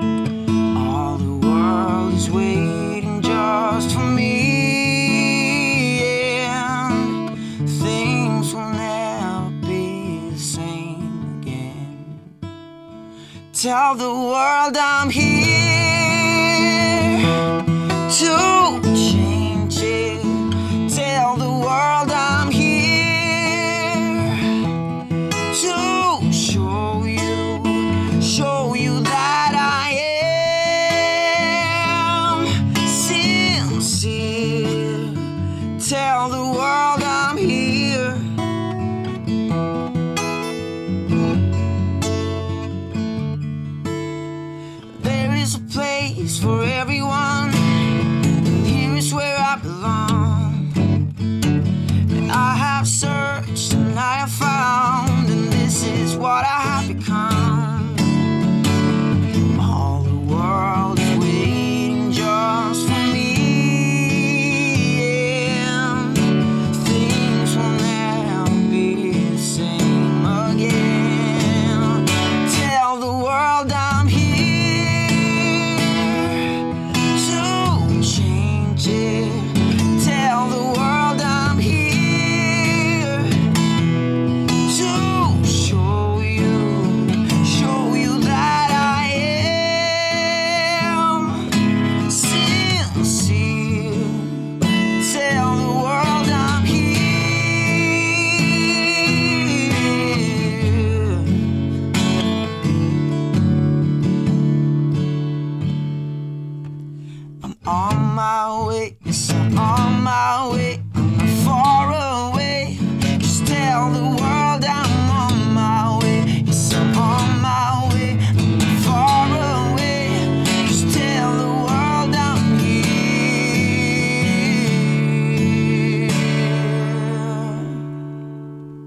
All the world is waiting just for me, and things will never be the same again. Tell the world I'm here to change it. Tell the world I'm here to show you, show you that I am sincere. Tell the world I'm here. There is a place for everyone, and here is where I belong. And I have searched and I have found, and this is what I have become. All the world is waiting just for me. and Things will never be the same again. Tell the world I'm here to change it. Tell the world I'm here to show you, show you that I am sincere. Tell the world I'm here. I'm on my way, yes, I'm on my way. I'm not far away. Just tell the world I'm on my way. Yes, I'm on my way. I'm not far away. Just tell the world I'm here.